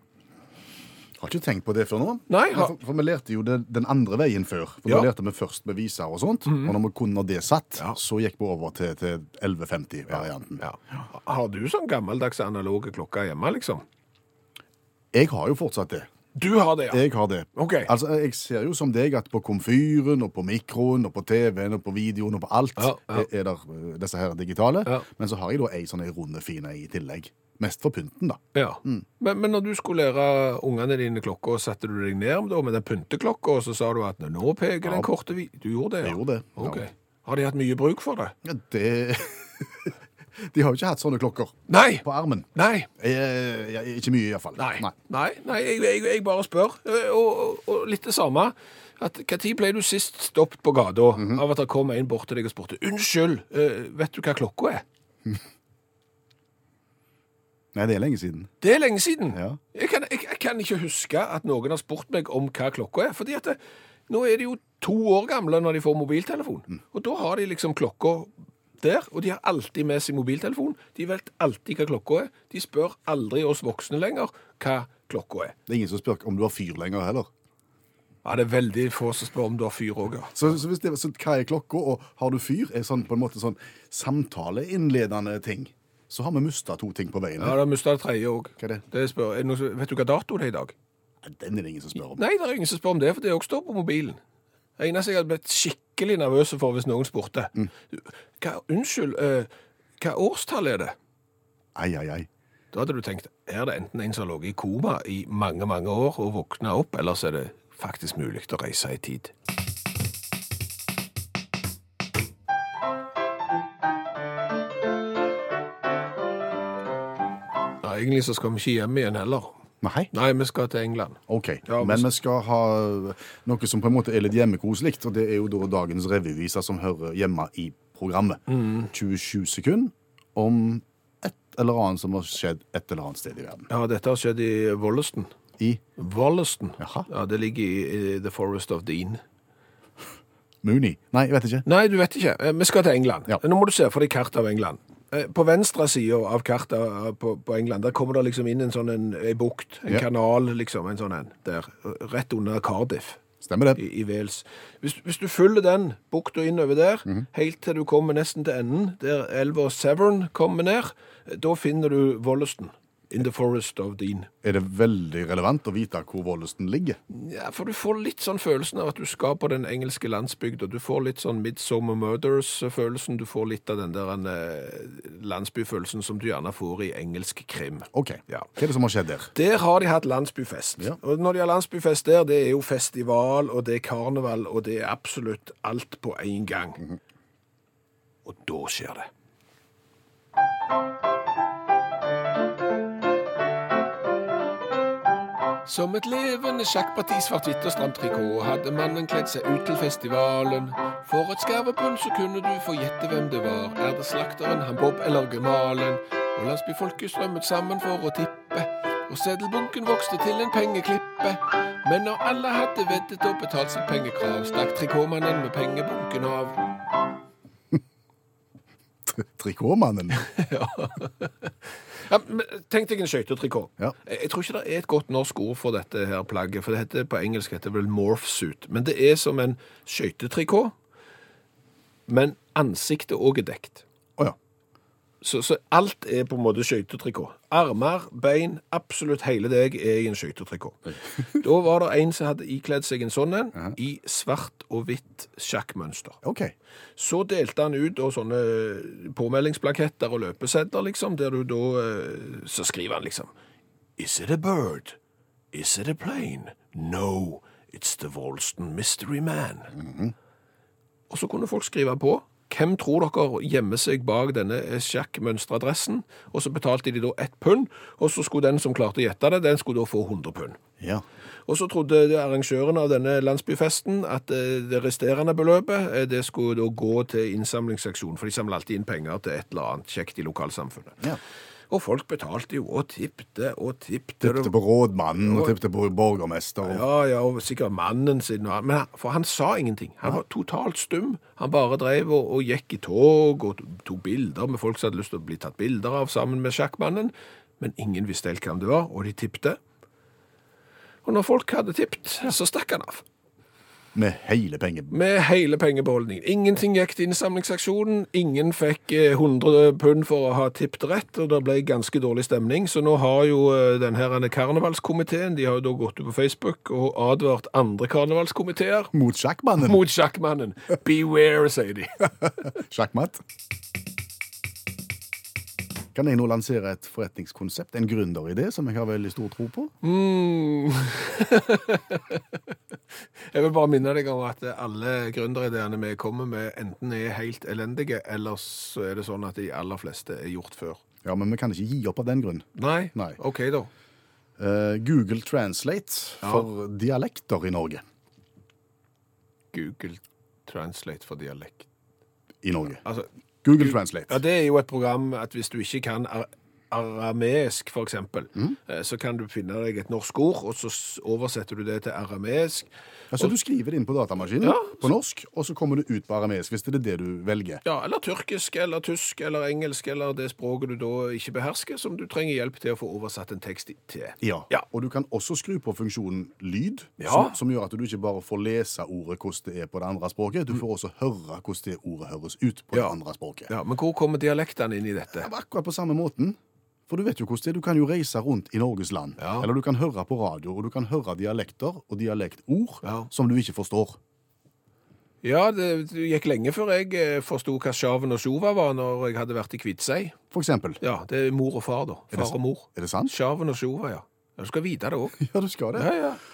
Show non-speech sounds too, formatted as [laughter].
Har ikke tenkt på det før nå. Nei, ha- for, for vi lærte jo det, den andre veien før. For Ja. Da lærte vi først med viser og sånt. Mhm. Og når vi kunne det satt, så gikk vi over til, til 1150-varianten. Har du sånn gammeldagse analoge klokker hjemme, liksom? Jeg har jo fortsatt det. Du har det, ja. Jeg har det. Ok. Altså, Jeg ser jo som deg at på komfyren og på mikroen og på TV-en og på videoen og på alt Ja, ja. er- er der eh, disse her digitale. Ja. Men så har jeg da ei sånn ei runde fin ei i tillegg. Mest for pynten, da. ja. Mm. Men, men når du skulle lære ungene dine klokka, satte du deg ned da med den pynteklokka, og så sa du at nå peker den korte vi... Du gjorde det, ja? Jeg gjorde det, ja. Ok. Har de hatt mye bruk for det? Ja, det [laughs] De har jo ikke hatt sånne klokker Nei! på armen. Nei! Eh, ja, ikke mye, iallfall. Nei. Nei, nei, jeg, jeg, jeg bare spør. Eh, Og, og, og litt det samme. At, hva tid ble du sist stoppet på gata av at det kom en bort til deg og spurte Unnskyld, eh, vet du hva klokka er? Nei, det er lenge siden. Det er lenge siden. Ja. Jeg, kan, jeg, jeg kan ikke huske at noen har spurt meg om hva klokka er. fordi at det, nå er de jo to år gamle når de får mobiltelefon. Og da har de liksom klokka der, og de har alltid med seg mobiltelefon. De vet alltid hva klokka er. De spør aldri oss voksne lenger hva klokka er. Det er ingen som spør om du har fyr lenger heller. Ja, det er veldig få som spør om du har fyr òg, ja. Så, så hvis det så hva er klokka, og har du fyr, er sånn på en måte sånn samtaleinnledende ting, så har vi mista to ting på veien. Ja, da mista det tredje òg. Hva er det? spør- er det noe som- Vet du hva dato det er i dag? Den er det ingen som spør om. Nei, det er ingen som spør om det, for det òg står på mobilen. Det eneste jeg hadde blitt skikkelig nervøs for hvis noen spurte Mm. hva, Unnskyld, eh, hva årstall er det? Ai, ai, ai. Da hadde du tenkt er det enten en som har ligget i koma i mange, mange år og våkna opp, eller så er det faktisk mulig å reise i tid. Ja, egentlig så skal vi ikke hjem igjen heller. Nei? Nei, vi skal til England. OK. Ja, men men- vi skal ha noe som på en måte er litt hjemmekoselig, og det er jo da dagens revyvise som hører hjemme i programmet. Mm. 27 sekunder om et eller annet som har skjedd et eller annet sted i verden. Ja, dette har skjedd i Wollaston. I Wollaston? Jaha. Ja, det ligger i, i The Forest of Dean. Mooney. Nei, jeg vet ikke. Nei, du vet ikke. Eh, Vi skal til England. Ja. Nå må du se for deg kart av England. Eh, På venstre sida av kartet eh, på, på England, der kommer det liksom inn en sånn en, en bukt, en Ja. kanal, liksom, en sånn en, der. Rett under Cardiff. Stemmer det. i, i Wales. Hvis, hvis du følger den bukta innover der, helt til du kommer nesten til enden, der elva Severn kommer ned, eh, da finner du Wollaston. In the forest of Dean. Er det veldig relevant å vite hvor Wollesten ligger? Ja, for du får litt sånn følelsen av at du skal på den engelske landsbygda. Du får litt sånn Midsummer Murders-følelsen. Du får litt av den der eh, landsbyfølelsen som du gjerne får i engelsk krim. OK. Ja. Hva er det som har skjedd der? [laughs] Der har de hatt landsbyfest. Ja. Og når de har landsbyfest der, det er jo festival, og det er karneval, og det er absolutt alt på én gang. Og da skjer det. Som et levende sjakkparti svart-hvitt og stramt trikot hadde mannen kledd seg ut til festivalen. For et skarvepund så kunne du få gjette hvem det var. Er det slakteren, han Bob eller gemalen? Og landsbyfolket strømmet sammen for å tippe. Og seddelbunken vokste til en pengeklippe. Men når alle hadde veddet og betalt sitt pengekrav, stakk trikotmannen med pengebunken av. Tri- Trikotmannen? Ja, men Tenk deg en skøytetrikot. Ja. Jeg jeg tror ikke det er et godt norsk ord for dette her plagget. for det heter, På engelsk heter det vel morphsuit. Men det er som en skøytetrikot, men ansiktet òg er dekt. Å ja. Så, så alt er på en måte skøytetrikot. Armer, bein, absolutt hele deg er i en skøytetrikot. da var det en som hadde ikledd seg en sånn en, i svart og hvitt sjakkmønster. OK. Så delte han ut da sånne påmeldingsplaketter og løpesedler, liksom, der du da eh, Så skriver han liksom Is it a bird? Is it a plane? No, it's the Walston Mystery Man. Og så kunne folk skrive på. Hvem tror dere gjemmer seg bak denne sjakkmønsteradressen? Og så betalte de da ett pund, og så skulle den som klarte å gjette det, den skulle da få 100 pund. Ja. Og så trodde det arrangøren av denne landsbyfesten at eh, det resterende beløpet eh, det skulle da gå til innsamlingsseksjon, for de samler alltid inn penger til et eller annet kjekt i lokalsamfunnet. ja. Og folk betalte jo og tippte og tippte. Tipte på rådmannen og tipte på borgermester. Og... Ja, ja, og sikkert mannen sin. og han- Men han, for han sa ingenting. Han var totalt stum. Han bare drev og, og gikk i tog og tok bilder med folk som hadde lyst til å bli tatt bilder av sammen med sjakkmannen. Men ingen visste helt hvem det var, og de tippte. Og når folk hadde tippt, så stakk han av. Med hele pengen. Med hele pengebeholdningen. Ingenting gikk til innsamlingsaksjonen. Ingen fikk eh, 100 pund for å ha tippet rett, og det ble ganske dårlig stemning. Så nå har jo eh, den her denne karnevalskomiteen de har jo da gått ut på Facebook og advart andre karnevalskomiteer Mot sjakkmannen. mot sjakkmannen. Beware, sier de. Sjakkmatt. Kan jeg nå lansere et forretningskonsept, en gründeridé, som jeg har veldig stor tro på? Jeg vil bare minne deg om at eh, alle gründerideene vi kommer med, enten er helt elendige, eller så er det sånn at de aller fleste er gjort før. Ja, men vi kan ikke gi opp av den grunn. Nei? Nei. OK, da. Eh, Google Translate for dialekter i Norge. Google translate for dialekt. I Norge. Altså, Google Translate. Ja, det er jo et program at hvis du ikke kan ar arameisk, for eksempel, Mm. eh, så kan du finne deg et norsk ord, og så s- oversetter du det til arameisk. Altså, du skriver det inn på datamaskinen på norsk, og så kommer det ut på arameisk, hvis det er det du velger. Ja, eller tyrkisk, eller tysk, eller engelsk, eller det språket du da ikke behersker, som du trenger hjelp til å få oversatt en tekst i- til. Ja. Og du kan også skru på funksjonen lyd, Ja. som, som gjør at du ikke bare får lese ordet hvordan det er på det andre språket, du får også høre hvordan det ordet høres ut på Mm. det Ja. andre språket. Ja, men hvor kommer dialektene inn i dette? Ja, men akkurat på samme måten. For du vet jo hvordan det er. Du kan jo reise rundt i Norges land. Ja. Eller du kan høre på radio, og du kan høre dialekter og dialektord Ja. som du ikke forstår. Ja, det det gikk lenge før jeg eh, forstod hva sjaven og sjova var når jeg hadde vært i Kvitsei. For eksempel. Ja, det er mor og far da. det Far og mor. Er det sant? Sjaven og sjova, ja. Ja, Du skal vite det også. Ja, du skal det. [laughs] Ja, ja.